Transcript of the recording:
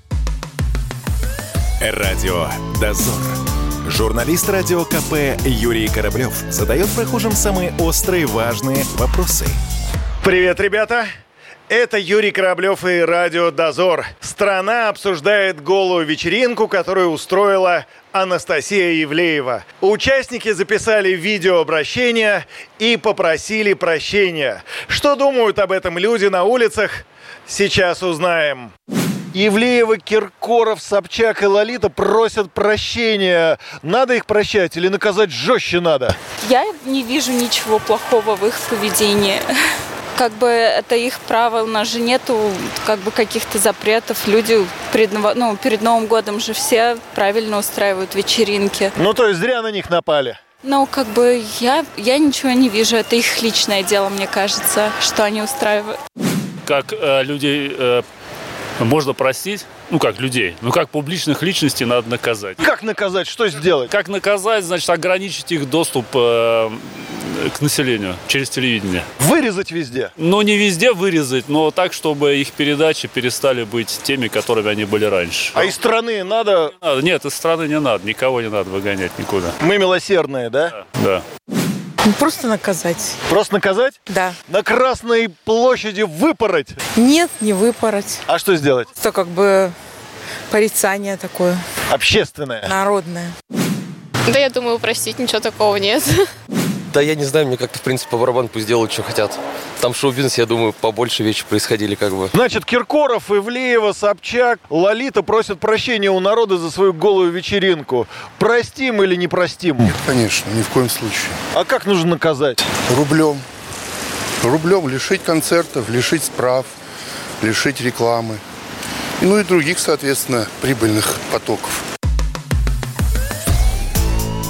Радио «Дозор». Журналист радио КП Юрий Кораблев задает прохожим самые острые важные вопросы. Привет, ребята! Это Юрий Кораблев и Радио Дозор. Страна обсуждает голую вечеринку, которую устроила Анастасия Евлеева. Участники записали видеообращение и попросили прощения. Что думают об этом люди на улицах, сейчас узнаем. Евлеева, Киркоров, Собчак и Лолита просят прощения. Надо их прощать или наказать жестче надо? Я не вижу ничего плохого в их поведении. Как бы это их право, у нас же нету как бы каких-то запретов. Люди перед, Ново- ну, перед Новым годом же все правильно устраивают вечеринки. Ну, то есть зря на них напали. Но как бы я, я ничего не вижу, это их личное дело, мне кажется, что они устраивают. как э, людей э, можно простить, ну как людей, ну как публичных личностей надо наказать. Как наказать? Что сделать? Как наказать, значит, ограничить их доступ э, к населению через телевидение. Вырезать везде. Но не везде вырезать, но так, чтобы их передачи перестали быть теми, которыми они были раньше. А из страны надо... Не надо, нет, из страны не надо, никого не надо выгонять никуда. Мы милосердные, да? Да. Ну, Просто наказать. Просто наказать? Да. На Красной площади выпороть? Нет, не выпороть. А что сделать? Это как бы порицание такое Общественное. народное. Да, я думаю, простить ничего такого нет. Да я не знаю, мне как-то, в принципе, по барабану пусть делают, что хотят. Там в шоу-бизнесе, я думаю, побольше вещи происходили как бы. Значит, Киркоров, Ивлеева, Собчак, Лолита просят прощения у народа за свою голую вечеринку. Простим или не простим? Конечно, ни в коем случае. А как нужно наказать? Рублем. Рублем лишить концертов, лишить прав, лишить рекламы. Ну и других, соответственно, прибыльных потоков.